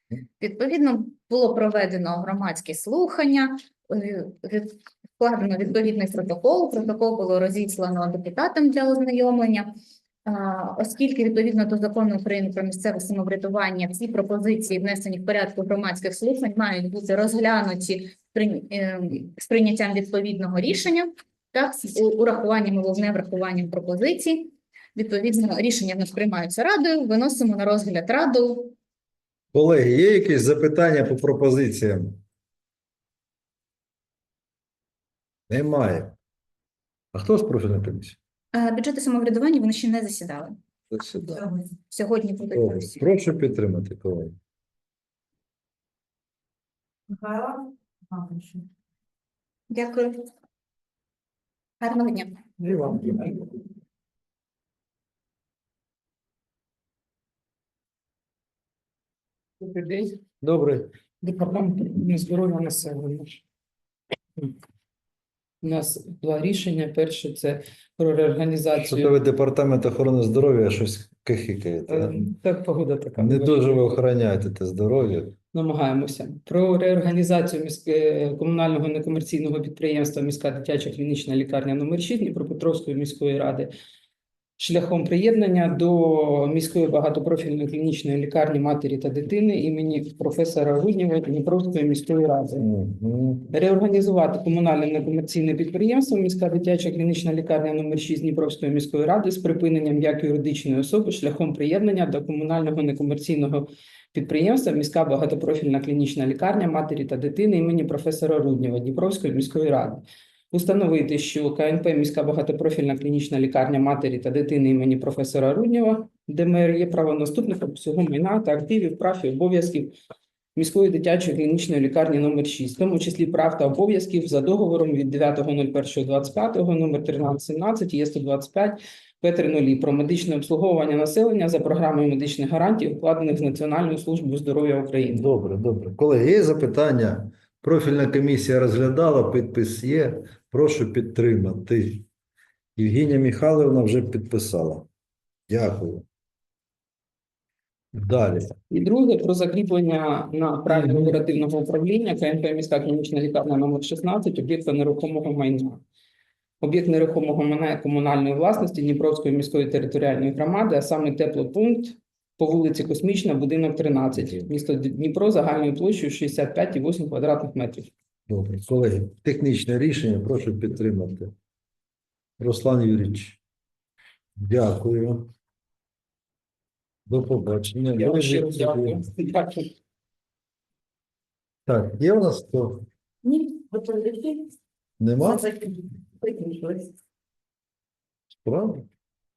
Відповідно, було проведено громадські слухання, е, складено відповідний протокол. Протокол було розіслано депутатам для ознайомлення. Оскільки відповідно до закону України про місцеве самоврядування всі пропозиції, внесені в порядку громадських слухань, мають бути розглянуті е, з прийняттям відповідного рішення, так з урахуванням або не врахуванням пропозицій. Відповідно, рішення нас приймаються радою, виносимо на розгляд раду. Колеги, є якісь запитання по пропозиціям? Немає. А хто з профільної комісії? Бюджети самоврядування вони ще не засідали. Сюди. Сьогодні будуть всі. Прошу підтримати, колеги. Дякую. Гарного дня. І вам. Добре. Департамент охорони здоров'я населення. У нас два рішення. Перше це про Що реорганізацію. ви департамент охорони здоров'я щось кихикаєте? а? Е, Так, погода така. Не дуже ви охороняєте те здоров'я. Намагаємося. Про реорганізацію міське, комунального некомерційного підприємства Міська дитяча клінічна лікарня номер 6 Дніпропетровської міської ради шляхом приєднання до міської багатопрофільної клінічної лікарні матері та дитини імені професора Руднєва Дніпровської міської ради. Реорганізувати комунальне некомерційне підприємство міська дитяча клінічна лікарня номер 6 Дніпровської міської ради з припиненням як юридичної особи шляхом приєднання до комунального некомерційного підприємства міська багатопрофільна клінічна лікарня матері та дитини імені професора Руднєва Дніпровської міської ради. Установити, що КНП міська багатопрофільна клінічна лікарня матері та дитини імені професора Руднєва, ДМР є правонаступником всього майна та активів, прав і обов'язків міської дитячої клінічної лікарні номер 6, в тому числі прав та обов'язків за договором від 9.01.25 номер 1317 є 125 П3 про медичне обслуговування населення за програмою медичних гарантій, укладених з Національною службою здоров'я України. Добре, добре. Колеги, є запитання? Профільна комісія розглядала, підпис є. Прошу підтримати. Євгенія Михайловна вже підписала. Дякую. Далі. І друге про закріплення на праві оперативного управління КНП міська клінічна лікарня номер 16 об'єкта нерухомого майна. Об'єкт нерухомого майна комунальної власності Дніпровської міської територіальної громади, а саме теплопункт по вулиці Космічна, будинок 13, місто Дніпро загальною площею 65,8 квадратних метрів. Добре, колеги, технічне рішення прошу підтримати. Руслан Юрійович, дякую. До побачення. Я Друзі, дякую. Дякую. Так, є у нас хто? Ні, доповідачі. Нема? Правда?